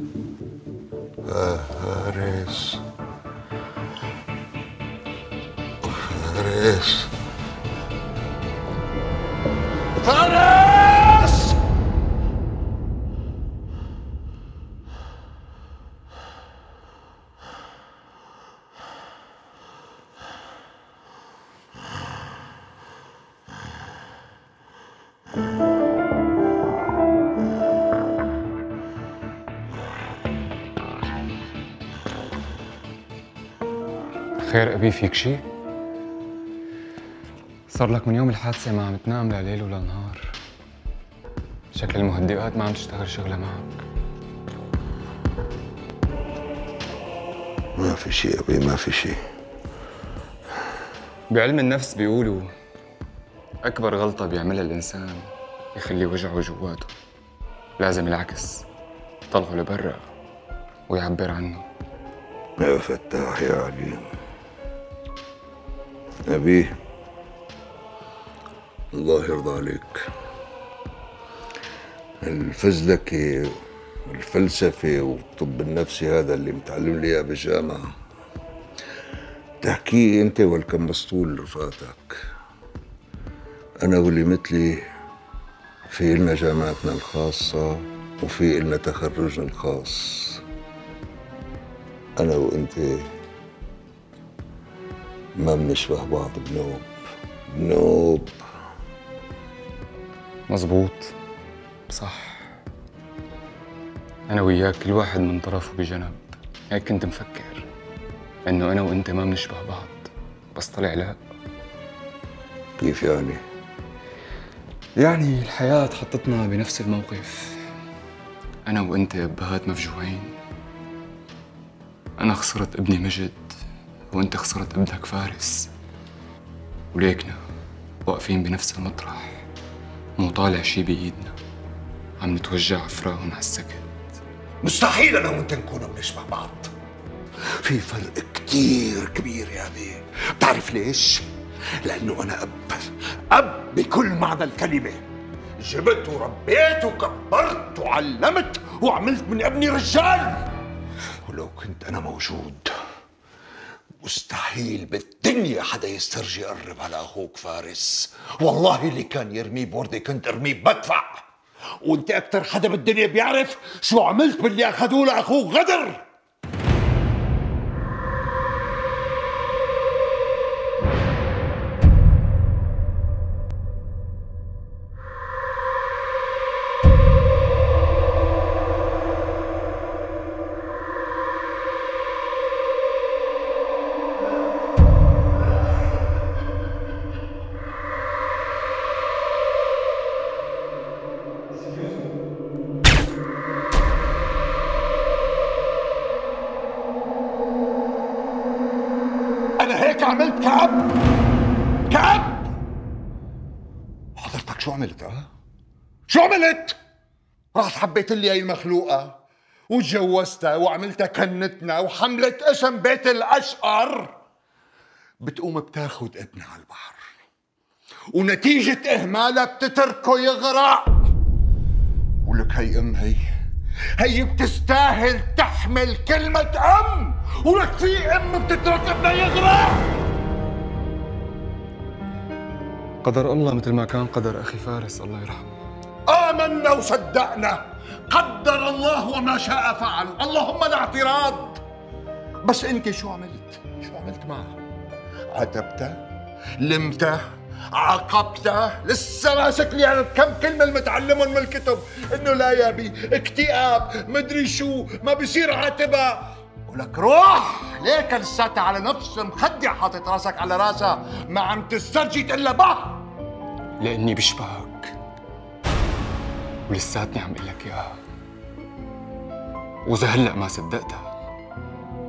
آه فارس فارس خير أبي فيك شي؟ صار لك من يوم الحادثة ما عم تنام لا ليل ولا نهار. شكل المهدئات ما عم تشتغل شغلة معك. ما في شيء أبي ما في شيء بعلم النفس بيقولوا أكبر غلطة بيعملها الإنسان يخلي وجعه جواته. لازم العكس يطلعه لبرا ويعبر عنه. يا فتاح يا عليم. أبي الله يرضى عليك. الفزلكة والفلسفة والطب النفسي هذا اللي متعلم لي بالجامعة تحكيه أنت والكم مسطول رفقاتك أنا واللي مثلي في إلنا جامعتنا الخاصة وفي إلنا تخرجنا الخاص. أنا وأنت ما بنشبه بعض بنوب. بنوب. مزبوط صح. أنا وياك كل واحد من طرفه بجنب. هيك كنت مفكر إنه أنا وأنت ما بنشبه بعض. بس طلع لا. كيف يعني؟ يعني الحياة حطتنا بنفس الموقف. أنا وأنت أبهات مفجوعين أنا خسرت ابني مجد. وأنت خسرت ابنك فارس. وليكنا واقفين بنفس المطرح مو طالع شي بإيدنا. عم نتوجع فراقهم على السكت. مستحيل أنا وأنت نكون بنشبه بعض. في فرق كتير كبير يا أبي. بتعرف ليش؟ لأنه أنا أب أب بكل معنى الكلمة. جبت وربيت وكبرت وعلمت وعملت من ابني رجال. ولو كنت أنا موجود مستحيل بالدنيا حدا يسترجي يقرب على أخوك فارس. والله اللي كان يرميه بوردة كنت أرميه بدفع. وأنت أكتر حدا بالدنيا بيعرف شو عملت باللي أخذوه لأخوك غدر. هيك عملت كأب. كأب. حضرتك شو عملت ها؟ شو عملت؟ رحت حبيت لي هي المخلوقة وتجوزتها وعملتها كنتنا وحملت اسم بيت الأشقر. بتقوم بتاخد ابنها على البحر. ونتيجة إهمالها بتتركه يغرق. ولك هي أم هي؟ هي بتستاهل تحمل كلمة أم؟ ولك في أم بتترك ابنها يغرق؟ قدر الله مثل ما كان قدر أخي فارس الله يرحمه. آمنا وصدقنا. قدر الله وما شاء فعل. اللهم لا اعتراض. بس أنت شو عملت؟ شو عملت معها عاتبتها لمتها عاقبتها لسه ماسك لي على كم كلمة المتعلمهم من الكتب. إنه لا يا بي اكتئاب مدري شو ما بصير عاتبها ولك روح. ليك لساتها على نفس المخدة حاطط راسك على راسها؟ ما عم تسترجي إلا بها لأني بشبهك. ولساتني عم لك إياها. وإذا هلأ ما صدقتها